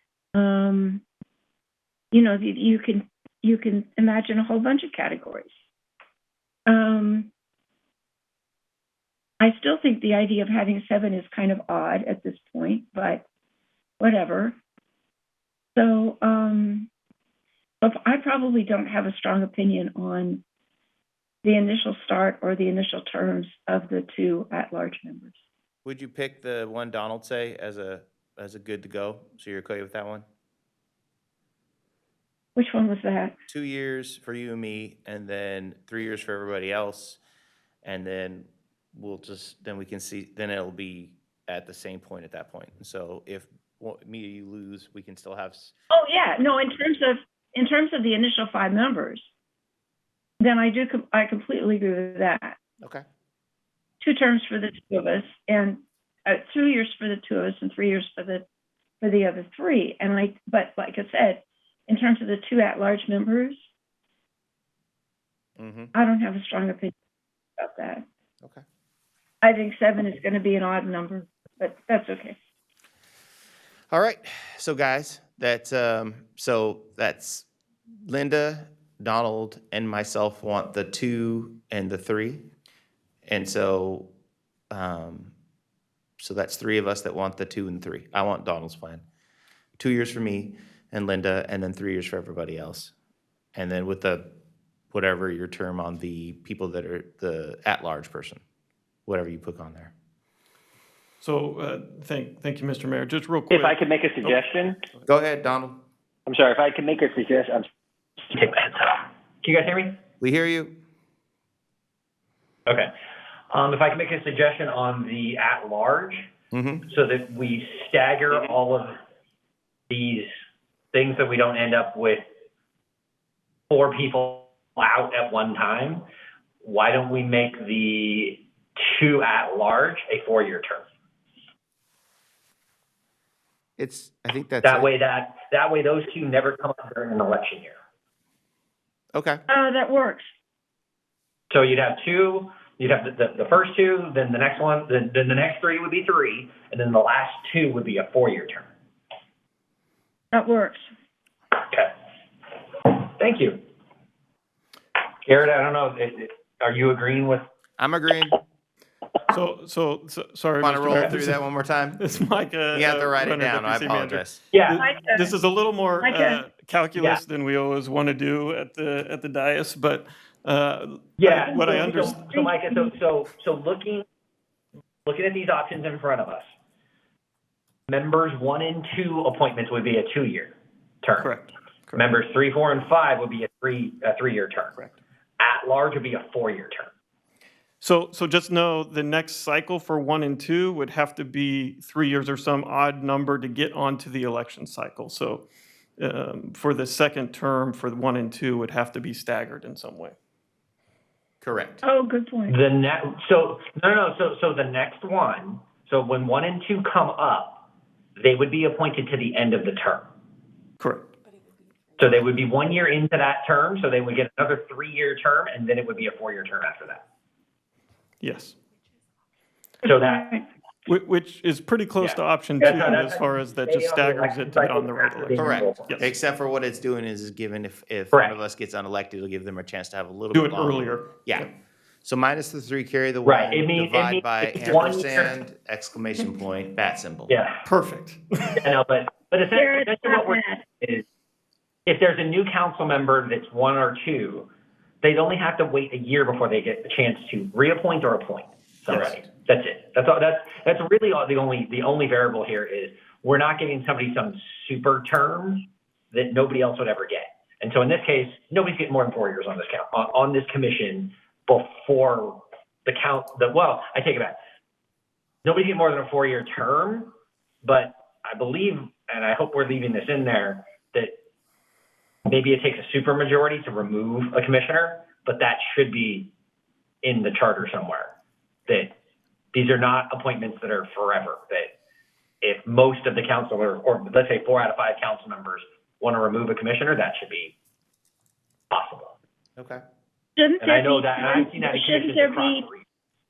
Um, you know, you, you can you can imagine a whole bunch of categories. Um, I still think the idea of having seven is kind of odd at this point, but whatever. So, um, but I probably don't have a strong opinion on the initial start or the initial terms of the two at-large members. Would you pick the one Donald say as a, as a good to go? So you're okay with that one? Which one was that? Two years for you and me, and then three years for everybody else. And then we'll just, then we can see, then it'll be at the same point at that point. So if one- me or you lose, we can still have, s- Oh, yeah, no, in terms of, in terms of the initial five members, then I do, com- I completely agree with that. okay, Two terms for the two of us and, uh, two years for the two of us and three years for the, for the other three. And I, but like I said, in terms of the two at-large members, mm-hmm. I don't have a strong opinion about that. Okay. I think seven is going to be an odd number, but that's okay. All right, so guys, that's um, so that's Linda, Donald, and myself want the two and the three, and so, um, so that's three of us that want the two and three. I want Donald's plan, two years for me and Linda, and then three years for everybody else, and then with the whatever your term on the people that are the at-large person, whatever you put on there. So, uh, thank, thank you, Mr. Mayor. Just real quick. If I could make a suggestion, Go ahead, Donald. I'm sorry, if I could make a suggestion, I'm. Take my headset off. Can you guys hear me? We hear you. Okay. Um, if I could make a suggestion on the at-large, Mm-hmm. so that we stagger all of these things that we don't end up with four people out at one time, why don't we make the two at-large a four-year term? It's. I think that's That it. way that, that way those two never come up during an election year. Okay. Uh, that works. So you'd have two, you'd have the, the, the first two, then the next one, then, then the next three would be three, and then the last two would be a four-year term. That works. Okay. Thank you. Garrett, I don't know, it- it- are you agreeing with? I'm agreeing. So, so, so, sorry. Want to Mr. roll Mayor, through this that is- one more time? Uh, It's like a. You have to uh, write it runner down. I WC manager. apologize. Yeah, I Th- This is a little more I can. uh, calculus than we always want to do at the, at the dais, but, uh, yeah. What I So- under- so- So Micah, so, so, so looking, looking at these options in front of us, members one and two appointments would be a two-year term. correct. correct. Members three, four, and five would be a three, a three-year term. Correct. At large would be a four-year term. So, so just know the next cycle for one and two would have to be three years or some odd number to get onto the election cycle. So, um, for the second term for the one and two would have to be staggered in some way. Correct. Oh, good point. The next, so, no, no, so, so the next one, so when one and two come up, they would be appointed to the end of the term. Correct. So they would be one year into that term, so they would get another three-year term, and then it would be a four-year term after that. Yes. So that. Whi- Which is pretty close Yeah. to option two That's how- as that's how far as that they just are the staggers it election to get cycle on the right after they election. Correct. enroll. Yes. Except for what it's doing is, is giving if, if one Correct. of us gets unelected, it'll give them a chance to have a little Do bit it longer. earlier. Yeah. So minus the three, carry the one. Right. It mean- it divide means by it's one year. ampersand, exclamation point, bat symbol. Yeah, Perfect. I know, but, but essentially, Garrett's essentially not what we're, bad. is, if there's a new council member that's one or two, they'd only have to wait a year before they get a chance to reappoint or appoint somebody. That's it. That's all, that's, that's really all, the only, the only variable here is, we're not giving somebody some super term that nobody else would ever get. And so in this case, nobody's getting more than four years on this count, on, on this commission before the count, the, well, I take it back. Nobody's getting more than a four-year term, but I believe, and I hope we're leaving this in there, that maybe it takes a supermajority to remove a commissioner, but that should be in the charter somewhere. That these are not appointments that are forever, that if most of the council or, or let's say four out of five council members want to remove a commissioner, that should be possible. Okay. Shouldn't And I there know be that, and one- I've seen that in Shouldn't commissions there across be, the region.